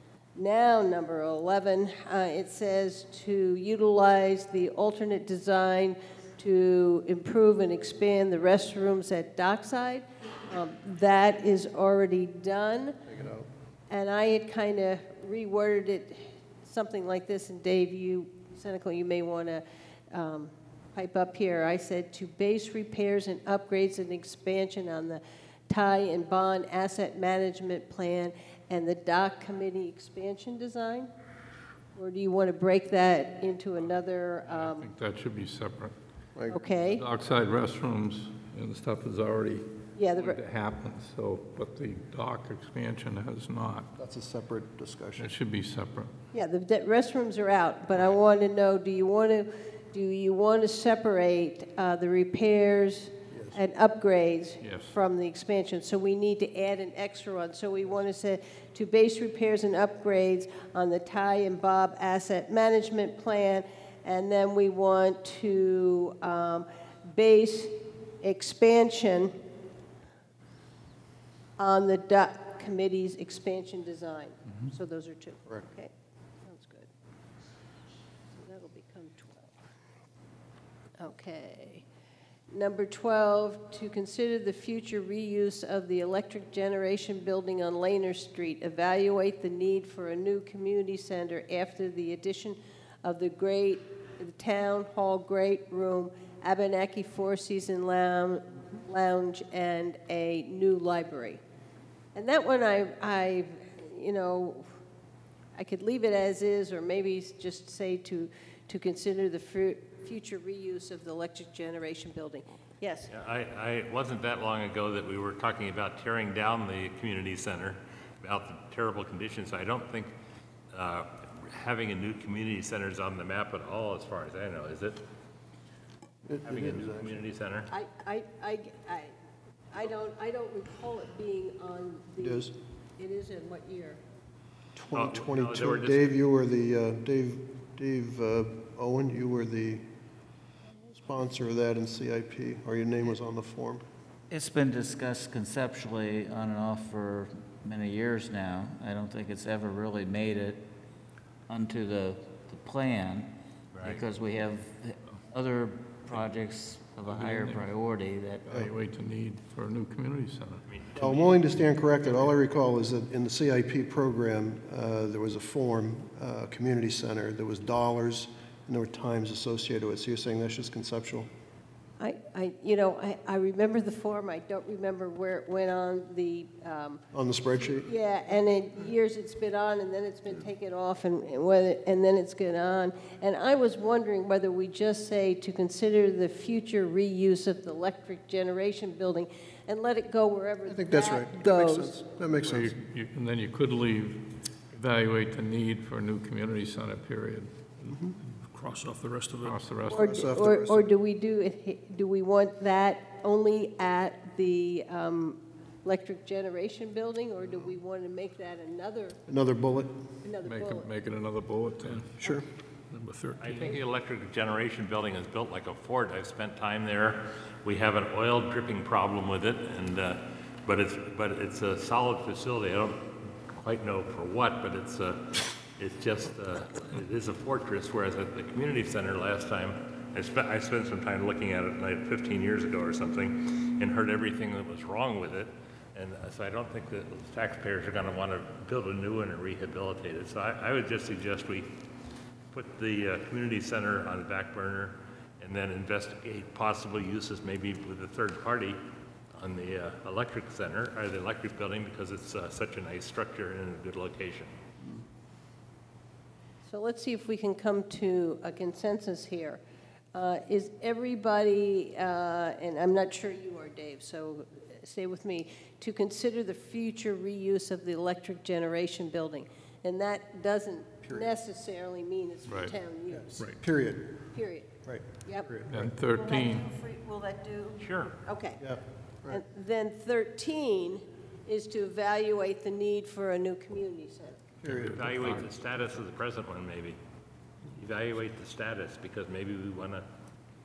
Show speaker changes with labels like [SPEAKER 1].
[SPEAKER 1] Now, number 11, uh, it says to utilize the alternate design to improve and expand the restrooms at Dockside. Um, That is already done.
[SPEAKER 2] Take it out.
[SPEAKER 1] And I had kind of reworded it something like this, and Dave, you, Senecal, you may want to um, pipe up here. I said, "To base repairs and upgrades and expansion on the tie and bond asset management plan and the dock committee expansion design?" Or do you want to break that into another,
[SPEAKER 3] I
[SPEAKER 1] um,
[SPEAKER 3] think that should be separate.
[SPEAKER 2] Like,
[SPEAKER 1] okay?
[SPEAKER 3] Dockside restrooms and the stuff is already
[SPEAKER 1] Yeah, the
[SPEAKER 3] going
[SPEAKER 1] re-
[SPEAKER 3] to happen, so, but the dock expansion has not.
[SPEAKER 2] that's a separate discussion.
[SPEAKER 3] It should be separate.
[SPEAKER 1] yeah, the de- restrooms are out, but I want to know, do you want to, do you want to separate uh, the repairs and upgrades
[SPEAKER 3] Yes.
[SPEAKER 1] from the expansion, so we need to add an extra one. So we want to say, to base repairs and upgrades on the Ty and Bob asset management plan, and then we want to um, base expansion on the DUC committee's expansion design. So those are two.
[SPEAKER 2] Correct.
[SPEAKER 1] Okay, sounds good. So that'll become 12. Okay. Number 12, to consider the future reuse of the electric generation building on Laner Street. Evaluate the need for a new community center after the addition of the great, the town hall great room, Abenaki Four Season Lounge, Lounge, and a new library. And that one, I, I, you know, I could leave it as is, or maybe s- just say to, to consider the fu- future reuse of the electric generation building. Yes,
[SPEAKER 4] Yeah, I, I, it wasn't that long ago that we were talking about tearing down the community center, about the terrible conditions. I don't think uh, having a new community center is on the map at all, as far as I know, is it?
[SPEAKER 2] It- it
[SPEAKER 4] Having a
[SPEAKER 2] is,
[SPEAKER 4] new
[SPEAKER 2] actually.
[SPEAKER 4] community center?
[SPEAKER 1] I, I, I, I, I don't, I don't recall it being on the.
[SPEAKER 2] It is.
[SPEAKER 1] It is in what year?
[SPEAKER 4] uh, no, they were
[SPEAKER 2] 2022,
[SPEAKER 4] just-
[SPEAKER 2] Dave, you were the, uh, Dave, Dave uh, Owen, you were the sponsor of that in CIP, or your name was on the form.
[SPEAKER 5] It's been discussed conceptually on and off for many years now. I don't think it's ever really made it onto the, the plan.
[SPEAKER 4] Right.
[SPEAKER 5] Because we have other projects of a higher priority that,
[SPEAKER 3] Evaluate the need for a new community center.
[SPEAKER 2] Now, I'm willing to stand corrected. All I recall is that in the CIP program, uh, there was a form, uh, community center, there was dollars, and there were times associated with it. So you're saying that's just conceptual?
[SPEAKER 1] I, I, you know, I, I remember the form, I don't remember where it went on the, um,
[SPEAKER 2] On the spreadsheet?
[SPEAKER 1] Yeah, and in years it's been on, and then it's been taken off, and and whether, and then it's gone on. And I was wondering whether we just say to consider the future reuse of the electric generation building and let it go wherever
[SPEAKER 2] I think that's
[SPEAKER 1] that
[SPEAKER 2] right. That makes
[SPEAKER 1] goes.
[SPEAKER 2] sense. That makes
[SPEAKER 3] So you-
[SPEAKER 2] sense.
[SPEAKER 3] you- And then you could leave, evaluate the need for a new community center, period.
[SPEAKER 6] Mm-hmm. cross off the rest of it.
[SPEAKER 3] Cross the rest.
[SPEAKER 1] Or,
[SPEAKER 2] Cross
[SPEAKER 1] d-
[SPEAKER 2] off the
[SPEAKER 1] or,
[SPEAKER 2] rest.
[SPEAKER 1] or do we do, it he- do we want that only at the um, electric generation building, or do we want to make that another,
[SPEAKER 2] Another bullet?
[SPEAKER 1] another
[SPEAKER 3] Make it,
[SPEAKER 1] bullet?
[SPEAKER 3] make it another bullet then.
[SPEAKER 2] Sure.
[SPEAKER 6] Number 13.
[SPEAKER 4] I think the electric generation building is built like a fort. I've spent time there. We have an oil dripping problem with it, and, uh, but it's, but it's a solid facility. I don't quite know for what, but it's, uh, it's just, uh, it is a fortress, whereas at the community center last time, I spent, I spent some time looking at it, like 15 years ago or something, and heard everything that was wrong with it. And uh, so I don't think that taxpayers are going to want to build a new one and rehabilitate it. So I, I would just suggest we put the uh, community center on the back burner and then investigate possible uses, maybe with a third party on the uh, electric center, or the electric building, because it's uh, such a nice structure and in a good location.
[SPEAKER 1] So let's see if we can come to a consensus here. Uh, Is everybody, uh, and I'm not sure you are, Dave, so stay with me, to consider the future reuse of the electric generation building? And that doesn't necessarily mean it's for
[SPEAKER 3] Right.
[SPEAKER 1] town use,
[SPEAKER 3] Right.
[SPEAKER 2] Period.
[SPEAKER 1] period.
[SPEAKER 2] Right.
[SPEAKER 1] Yep.
[SPEAKER 3] And 13,
[SPEAKER 1] Will that do?
[SPEAKER 4] Sure.
[SPEAKER 1] Okay.
[SPEAKER 2] Yeah.
[SPEAKER 1] And then 13 is to evaluate the need for a new community center.
[SPEAKER 2] Period.
[SPEAKER 4] Evaluate the status of the present one, maybe. Evaluate the status, because maybe we want to